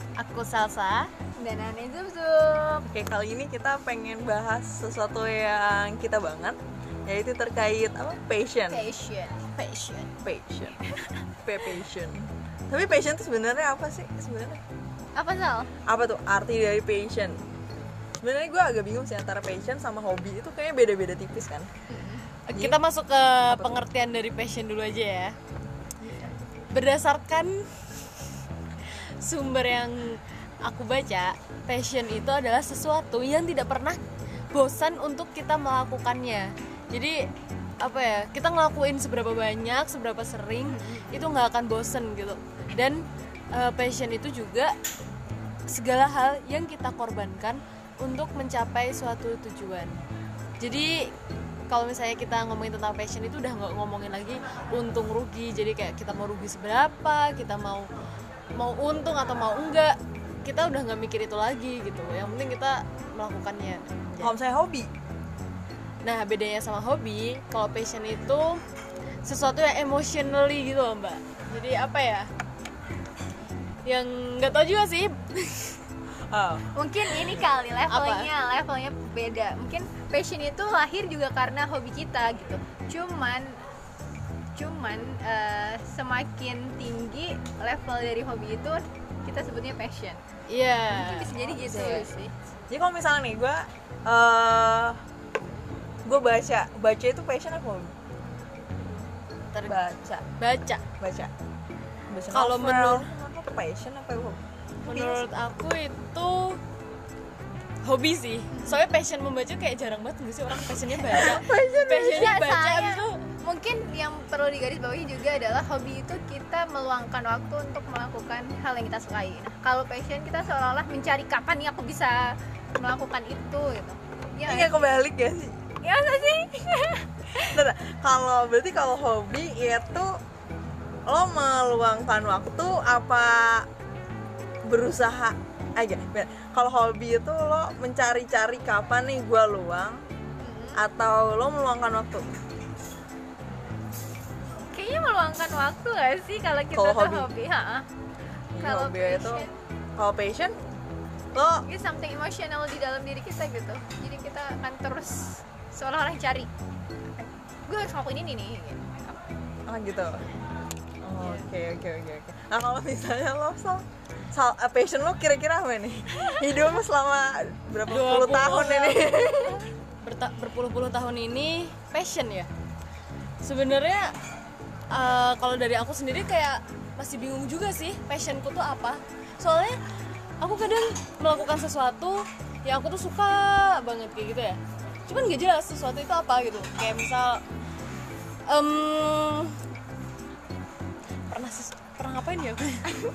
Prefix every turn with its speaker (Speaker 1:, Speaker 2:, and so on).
Speaker 1: Aku Salsa
Speaker 2: dan Ani Zubzub
Speaker 3: Oke, kali ini kita pengen bahas sesuatu yang kita banget Yaitu terkait apa? Passion
Speaker 2: Passion
Speaker 1: Passion
Speaker 3: Passion P passion Tapi passion itu sebenarnya apa sih? Sebenarnya
Speaker 2: Apa Sal?
Speaker 3: apa tuh arti dari passion? Sebenarnya gue agak bingung sih antara passion sama hobi itu kayaknya beda-beda tipis kan
Speaker 1: Kita masuk ke pengertian dari passion dulu aja ya Berdasarkan sumber yang aku baca Passion itu adalah sesuatu yang tidak pernah bosan untuk kita melakukannya Jadi apa ya kita ngelakuin seberapa banyak seberapa sering itu nggak akan bosen gitu dan eh, passion itu juga segala hal yang kita korbankan untuk mencapai suatu tujuan. Jadi kalau misalnya kita ngomongin tentang passion itu udah nggak ngomongin lagi untung rugi. Jadi kayak kita mau rugi seberapa, kita mau mau untung atau mau enggak, kita udah nggak mikir itu lagi gitu. Yang penting kita melakukannya.
Speaker 3: Kalau misalnya hobi,
Speaker 1: Nah bedanya sama hobi, kalau passion itu sesuatu yang emotionally gitu loh mbak. Jadi apa ya? Yang nggak tahu juga sih
Speaker 3: oh,
Speaker 2: Mungkin ini kali levelnya, levelnya beda Mungkin passion itu lahir juga karena hobi kita gitu Cuman cuman eh, semakin tinggi level dari hobi itu kita sebutnya passion
Speaker 1: Iya.
Speaker 2: bisa jadi gitu
Speaker 1: Betul.
Speaker 2: sih
Speaker 3: Jadi ya kalau misalnya nih gue eh, gue baca baca itu passion apa hobi?
Speaker 1: Ntar
Speaker 3: baca
Speaker 1: baca.
Speaker 3: baca baca
Speaker 1: Kalau
Speaker 3: novel.
Speaker 1: menurut-
Speaker 3: apa passion apa hobi?
Speaker 1: Menurut aku itu hobi sih. Soalnya passion membaca kayak jarang banget nggak sih orang passionnya baca. passionnya
Speaker 2: Nggak,
Speaker 1: baca
Speaker 2: soalnya
Speaker 1: abis itu
Speaker 2: mungkin yang perlu digarisbawahi juga adalah hobi itu kita meluangkan waktu untuk melakukan hal yang kita sukai. Nah, kalau passion kita seolah-olah mencari kapan nih aku bisa melakukan itu gitu. Ya,
Speaker 3: Ini kayak kebalik ya sih.
Speaker 2: ya masa sih?
Speaker 3: Bentar, kalau berarti kalau hobi itu lo meluangkan waktu apa berusaha aja. Bentar, Kalau hobi itu lo mencari-cari kapan nih gue luang Mm-hmm. atau lo meluangkan waktu.
Speaker 2: Kayaknya meluangkan waktu gak sih kalau kita
Speaker 3: Kalau
Speaker 2: tuh
Speaker 3: hobi.
Speaker 2: hobi? Ha-ha.
Speaker 3: Jadi
Speaker 2: Kalau
Speaker 3: hobi itu
Speaker 2: passion.
Speaker 3: kalau passion lo
Speaker 2: Ini something emotional di dalam diri kita gitu. Jadi kita akan terus seolah-olah cari. Gue harus ngelakuin ini nih. Gitu.
Speaker 3: ah gitu. Oh, Oke oke oke oke. Nah kalau misalnya lo sal, sal eh, passion lo kira-kira apa nih? Hidup lo selama berapa puluh
Speaker 1: 20
Speaker 3: tahun ini?
Speaker 1: berta- berpuluh-puluh tahun ini passion ya. Sebenarnya eh, kalau dari aku sendiri kayak masih bingung juga sih passionku tuh apa. Soalnya aku kadang melakukan sesuatu yang aku tuh suka banget kayak gitu ya. Cuman gak jelas sesuatu itu apa gitu. Kayak misal em, pernah ses- pernah ngapain ya?